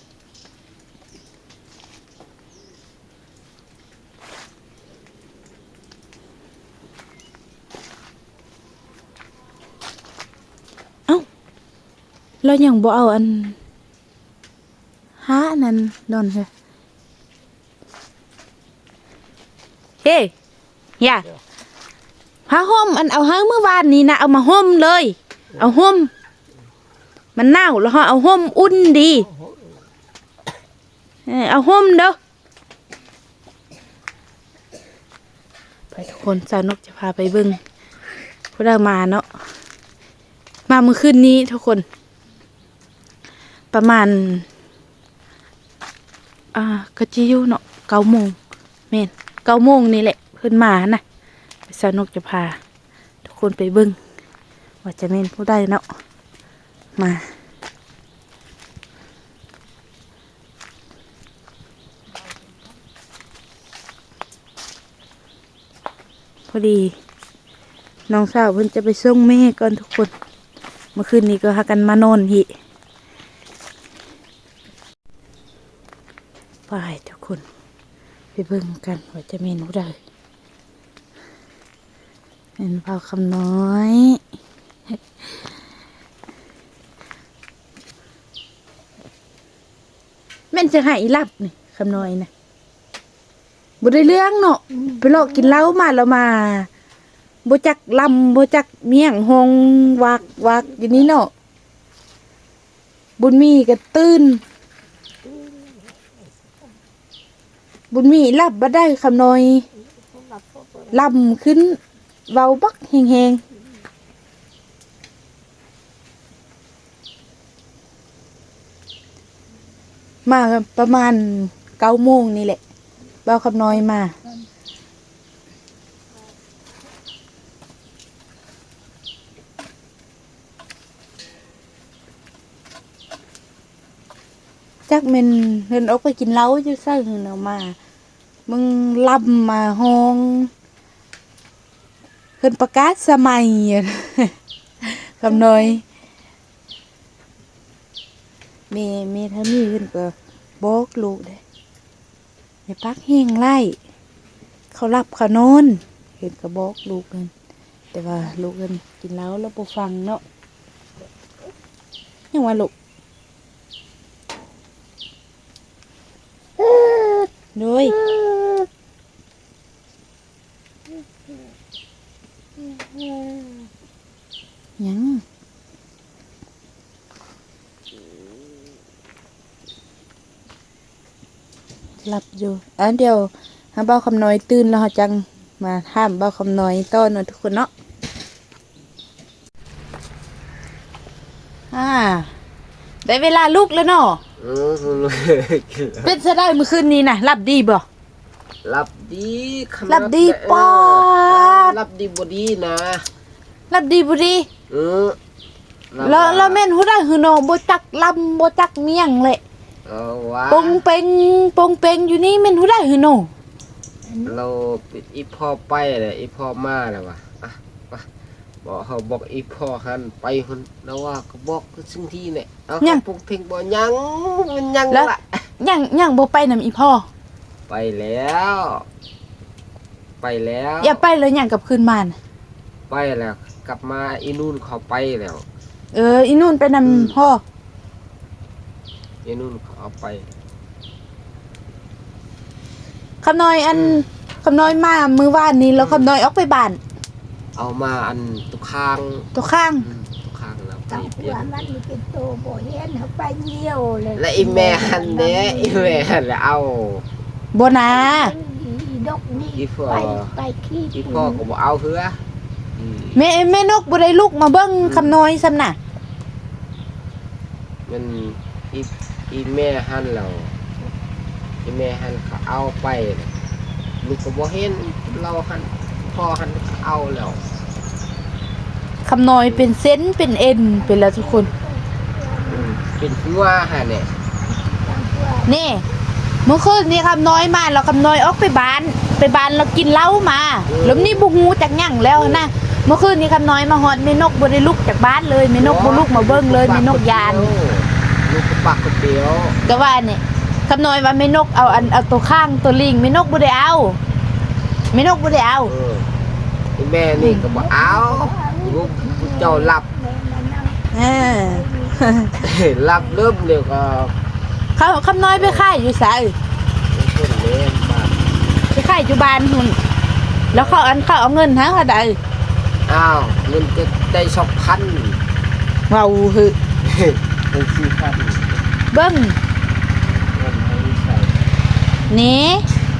เรายังบ่เอาอันหาอันนั้นดอนเลยเฮ้ย่าผ้าห่มอันเอาห้าเมื่อวานนี้นะเอามาห่มเลย เอาห่มมันหนาวแล้วฮะเอาห่มอุ่นดีเออเอาห่มเด้อไปทุกคนสาวนกจะพาไปเบิ่งพวกเรามาเนาะมาเมื่อคืนนี้ทุกคน ประมาณ อ่าก็จะอยู่เนาะเก้าโมงเมนเก้าโมงนี่แหละเพิ่นมานะสนุกจะพา ทุกคนไปเบิ้งว่าจะเมนผู้ได้เนาะมาพอดีน้องสาวเพิ่นจะไปส่งแม่ก่อนทุกคน เมื่อคืนนี้ก็หากันมานอนพี่ ไปทุก คนไปเบิ่งกันว่าจะเมนูใดเป็นเผาคำน้อยแม่นจะหายลับนี่คำน้อยนะบ่ได้เรื่องเนาะไปเลาะกินเหล้ามาแล้วมาบ่จักลำบ่จักเมี่ยงหงวักวักอยู่นี่เนาะบุญมีก็ตื่น บุญมีรับบ่ได้คำน้อยลำขึ้นเว้าบักแหงๆมาประมาณเก้าโมงนี่แหละเบาคำน้อยมา จักแมันเพิ่นออกไปกินเหล้าอยู่ซ่าหึงเอามา มึงล่ำมาห้องเพิ่นประกาศสมัยอะคำน้อยเมเมท่ามีเพิ่นก็บอกลูกเด้อย่าปักแห้งไล่เขารับเขานอนเห็นก็บอกลูกเพิ่นแต่ว่าลูกเพิ่นกินเหล้าแล้วบ่ฟังเนาะยังว่าลูก ด้วยยังหลับอยู่อะเดี๋ยวหาเบ้าคำน้อยตื่นแล้วเราจังมาห้ามเบ้าคำน้อยต้อนนะทุกคนเนาะอ่าได้เวลาลุกแล้วเนาะ เออคุณเลยเป็นซะได้เมื่อคืนนี้นะหลับดีบ่รับดีขนารับดีเออปอดรับดีบ่ดีนะหลับดีบ่ดีเออรับแล้วแล้วแม่นฮู้ได้หือโนบ่จักลำบ่จักเมียงเลยเอาวะปงเปงปงเปงอยู่นี่แม่นฮู้ได้หือโนเราปิดอีพ่อไปเลยอีพ่อมาแล้ววะอะวะ บอกเขาบอกอีพ่อหันไปคนแล้วว่าก็บอกคือสิ่งที่เนี่ยเอาเขาปลุกเพลงบ่ยังมันยังละยังยังบ่ไปนำอีพ่อ ไปแล้ว ไปแล้วอย่าไปเลยยังกลับคืนมาน่ะไปแล้ว กลับมาอีนู่นเขาไปแล้ว เอออีนู่นไปนำอืม พ่อ อีนู่นเขาเอาไป คำน้อยอันคำน้อยมามื้อวานนี้แล้วคำน้อยออกไปบ้าน เอามาอันตุกข้างตัวข้าง อืมตุกข้างแล้วไปกับเปลี่ยว่านมันมีเป็นโตบ่เห็นเขาไปเยี่ยวเลยและอีแม่หันเด้อีแม่หันแล้วเอาบ่นะอีดกนี่อีพ่อไปไปขี้อีพ่อก็บอกเอาเหืออืมแม่แม่นกบ่ได้ลุกมาเบิ่งคำน้อยซ้ำน่ะมันอีอีแม่หันแล้วอีแม่หันเขาเอาไปน่ะลูกก็บ่เห็นเราหัน พ่อหันเขาเอาแล้วคำน้อยเป็นเส้นเป็นเอ็นเป็นแล้วทุกคนอืมเป็นหัวหันเนี่ยนี่เมื่อคืนนี้คำน้อยมาแล้วคำน้อยออกไปบ้าน ไปบ้านแล้วกินเหล้ามาแล้วนี่บุหูจากหยั่งแล้วนะเมื่อคืนนี้คำน้อยมาฮอดแม่นกบ่ได้ลุกจากบ้านเลยแม่นกบ่ลุกมาเบิ่งเลยแม่นกยานลูกก็ปักคนเดียวก็ว่านี่คำน้อยว่าแม่นกเอาอันเอาตัวข้างตัวลิงแม่นกบ่ได้เอาแม่นกบ่ได้เอา เอออี แม่นี่ก็บอกเอาลูกเจ้าหลับเออหลับเริ่มเร็วก็เขาคำน้อยไปค่ายอยู่ไสเพิ่นเล่นบ้านไปค่ายอยู่บ้านหุ่นแล้วเขาอันเขาเอาเงินหาเขาได้อ้าวเงินก็ได้สองพันเว้าคือเป็นสี่พันเบิ่งเงินให้ใส่นี่